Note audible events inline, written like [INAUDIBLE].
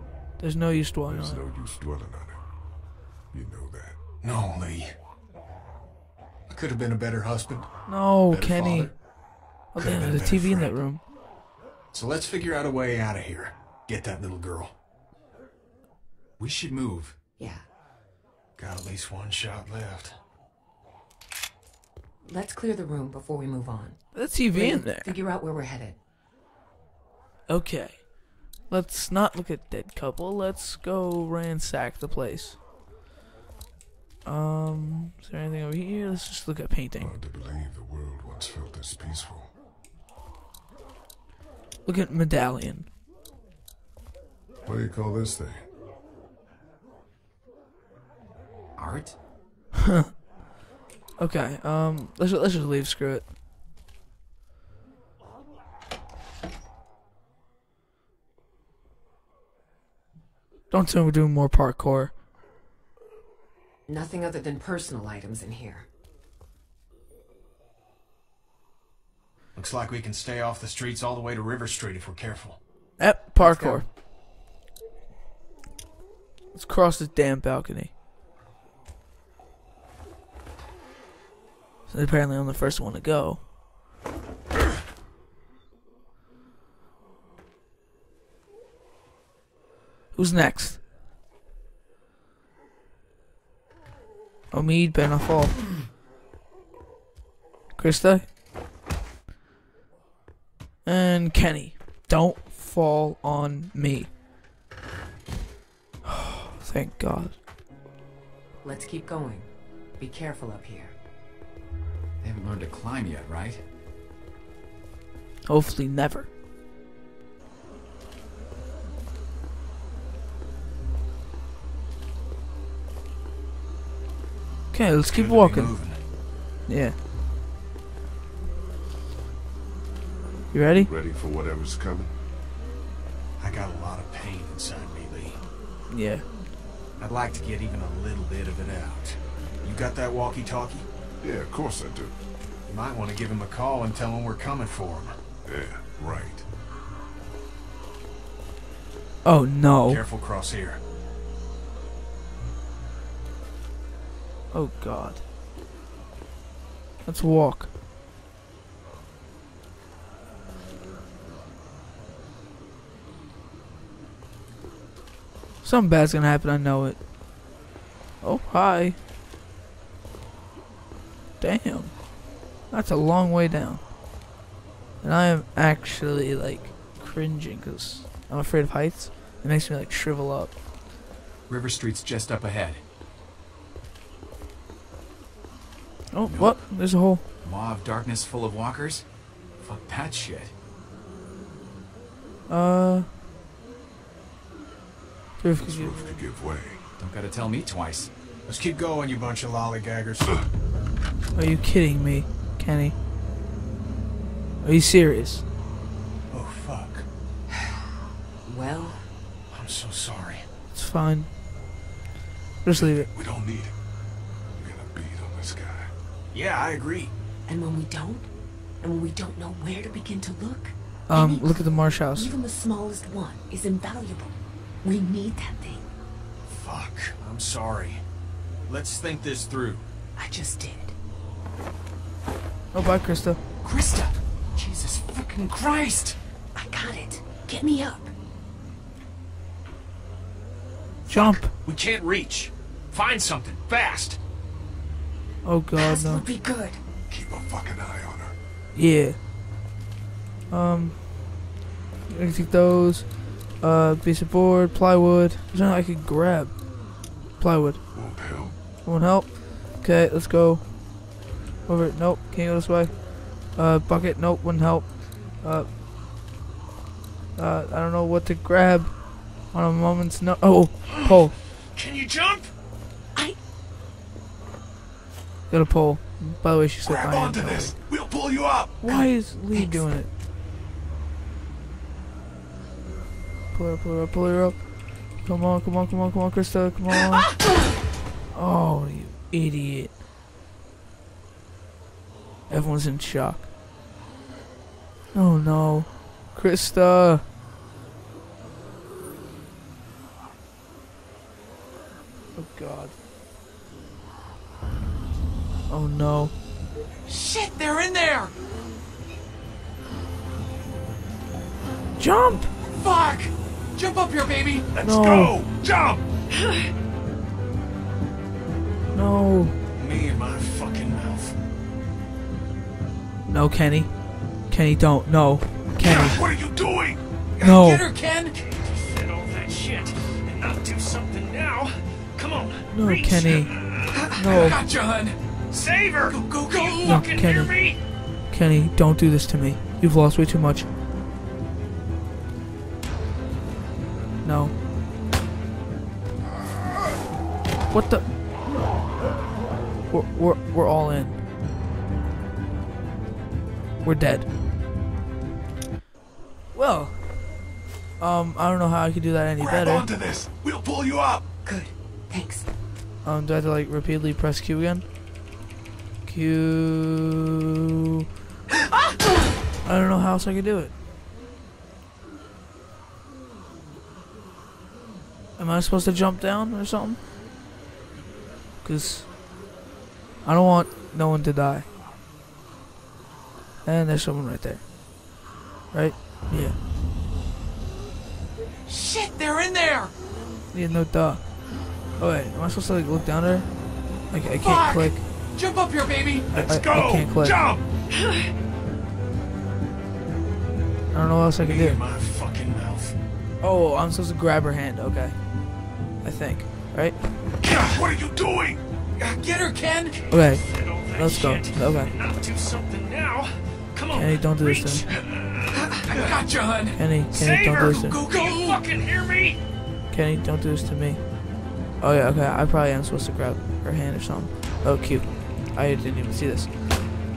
there's no use dwelling There's on it. no use dwelling on it. You know that. No, Lee. I could have been a better husband. No, better Kenny. father. Oh, Could've damn, there's a better TV in that room. So let's figure out a way out of here. Get that little girl. We should move. yeah. Got at least one shot left. Let's clear the room before we move on. There's a TV Lee, in there. Figure out where we're headed. Okay. Let's not look at dead couple. Let's go ransack the place. Um, is there anything over here? Let's just look at painting. Hard to believe the world once felt this peaceful. Look at medallion. What do you call this thing? Art? [LAUGHS] Okay. Um, let's let's just leave. Screw it. Don't tell me we're doing more parkour. Nothing other than personal items in here. Looks like we can stay off the streets all the way to River Street if we're careful. Yep, Let's parkour. Let's cross this damn balcony. So apparently I'm the first one to go. Who's next? Omid better not fall. Christa? And Kenny. Don't fall on me. [SIGHS] Thank God. Let's keep going. Be careful up here. They haven't learned to climb yet, right? Hopefully never. Okay, let's keep Good to be walking. Yeah. You ready? Ready for whatever's coming? I got a lot of pain inside me, Lee. Yeah. I'd like to get even a little bit of it out. You got that walkie-talkie? Yeah, of course I do. You might want to give him a call and tell him we're coming for him. Yeah, right. Oh no. Careful cross here. Oh God. Let's walk. Something bad's gonna happen, I know it. Oh, hi. Damn. That's a long way down. And I am actually, like, cringing because I'm afraid of heights. It makes me, like, shrivel up. River Street's just up ahead. Oh, what? There's a hole. Maw of darkness full of walkers? Fuck that shit. Uh. This roof could give way. Don't gotta tell me twice. Let's keep going, you bunch of lollygaggers. Are you kidding me, Kenny? Are you serious? oh, fuck. Well, I'm so sorry. It's fine. Just leave it. We don't need him. We're gonna beat on this guy. Yeah, I agree. and when we don't, and when we don't know where to begin to look, Um, any look at the marsh house. even the smallest one is invaluable. We need that thing. Fuck. I'm sorry. Let's think this through. I just did. Oh, bye, Christa. Christa! Jesus fucking Christ! I got it. Get me up. Jump. We can't reach. Find something, fast. Oh God, Fast no. would be good. Keep a fucking eye on her. Yeah. Um. I can take those. Uh, piece of board, plywood. There's nothing I could grab. Plywood. Won't help. Won't help. Okay, let's go. Over. It. Nope. Can't go this way. Uh, bucket. Nope. Wouldn't help. Uh. Uh, I don't know what to grab. On a moment's no. Oh, pole. [GASPS] Can you jump? Got a pull. By the way, she said Grab onto this. We'll pull you up. Why is Lee doing it? Pull her up, pull her up, pull her up. Come on, come on, come on, come on, Christa, come on. Ah! Oh, you idiot. Everyone's in shock. Oh no. Christa. Oh god. Oh no. Shit, they're in there! Jump! Fuck! Jump up here, baby! Let's No. go. Jump. [SIGHS] No. Me and my fucking mouth. No, Kenny. Kenny, don't. No. Kenny. What are you doing? No. Get her, Ken! Said all that shit and not do something now. Come on. No, reach. Kenny. [LAUGHS] No. Gotcha, hun! Save her. Go, go, go! You No, fucking hear Kenny. me? Kenny, don't do this to me. You've lost way too much. No. What the? We're, we're, we're all in. We're dead. Well, um, I don't know how I could do that any Grab better. onto this. We'll pull you up. Good. Thanks. Um, do I have to like repeatedly press Q again? Q. I don't know how else I could do it. Am I supposed to jump down or something? Cause I don't want no one to die. And there's someone right there. Right? Yeah. Shit, they're in there! Yeah, no duh. Oh wait, am I supposed to like look down there? I, I can't Fuck! click. Jump up here, baby! I, I, I can't click. Jump! I don't know what else I can do. my fucking mouth. Oh, I'm supposed to grab her hand. Okay. I think. Right? What are you doing? Get her, Ken! Okay. Let's go. Okay. Now do something now. Come on. Kenny, don't do this to me. I got you, hun! Kenny, Kenny, don't do this to me. Go, go! You fucking hear me? Kenny, don't do this to me. Oh yeah, okay. I probably am supposed to grab her hand or something. Oh, cute. I didn't even see this.